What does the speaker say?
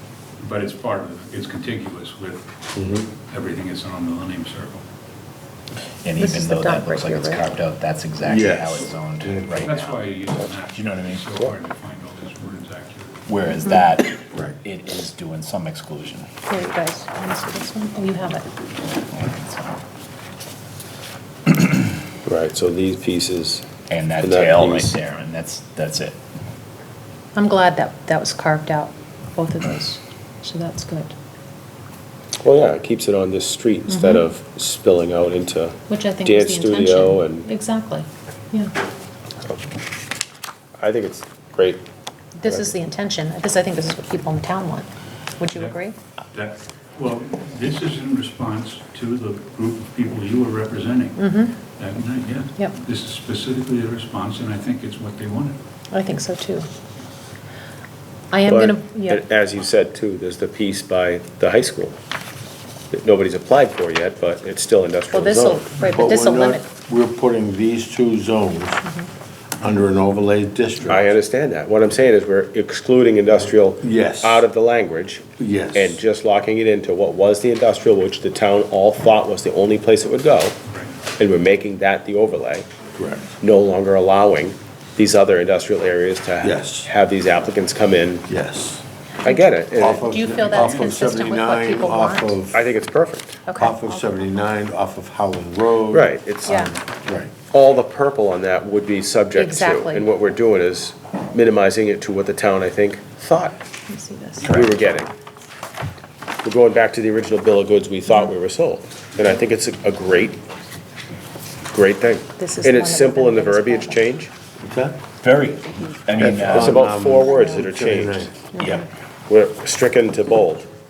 But it's part of, it's contiguous with Mm-hmm. everything that's on Millennium Circle. and This even is the though that dock right looks like here, it's right? carved out, that's exactly how Yes. it's zoned Yeah. right now. That's why you use the map. Do you know what I mean? It's so hard to find all these words accurately. Whereas Hmm. that, Right. it is doing some exclusion. Here, you guys. You wanna see this one? Oh, you have it. Right, so these pieces, And that And that tail right piece. there, and that's, that's it. I'm glad that that was carved out, both of those. So that's good. well, yeah, it keeps it on this street instead of spilling out into Mm-hmm. Which I think dance is the studio intention. and, Exactly. Yeah. I think it's great. This is the intention. This, I think this is what people in town want. Would you agree? That, well, this is in response to the group of people you were representing. Mm. Mm-hmm. That night, yeah. Yep. This is specifically a response, and I think it's what they wanted. I think so too. I am gonna, But, yeah. and As you said too, there's the piece by the high school that nobody's applied for yet, but it's still Well, industrial this'll, zone. right, but this'll we're not- limit. Mm-hmm. We're putting these two zones under an overlay district. I understand that. What I'm saying is we're excluding industrial Yes. out of the language. Yes. And just locking it into what was the industrial, which the town all thought was the only place it would go, and we're making that the overlay, Correct. no longer allowing these other industrial areas to Yes. have these applicants come in. Yes. I get it. and Off of- Do you feel that's off of consistent with what 79, people off want? of- I think it's perfect. Okay. Off of 79, off of Howland Road. Right, it's, Yeah. Right. all the purple on that would be subject to. Exactly. And what we're doing is minimizing it to what the town, I think, thought Let me see this. we were getting. We're going back to the original bill of goods we thought we were sold. And I think it's a a great, great thing. This is And one it's of the simple in the benefits verbiage of- change. What's that? Very, I mean, It's uh, about four words that are 79. changed. yeah, We're stricken to bold.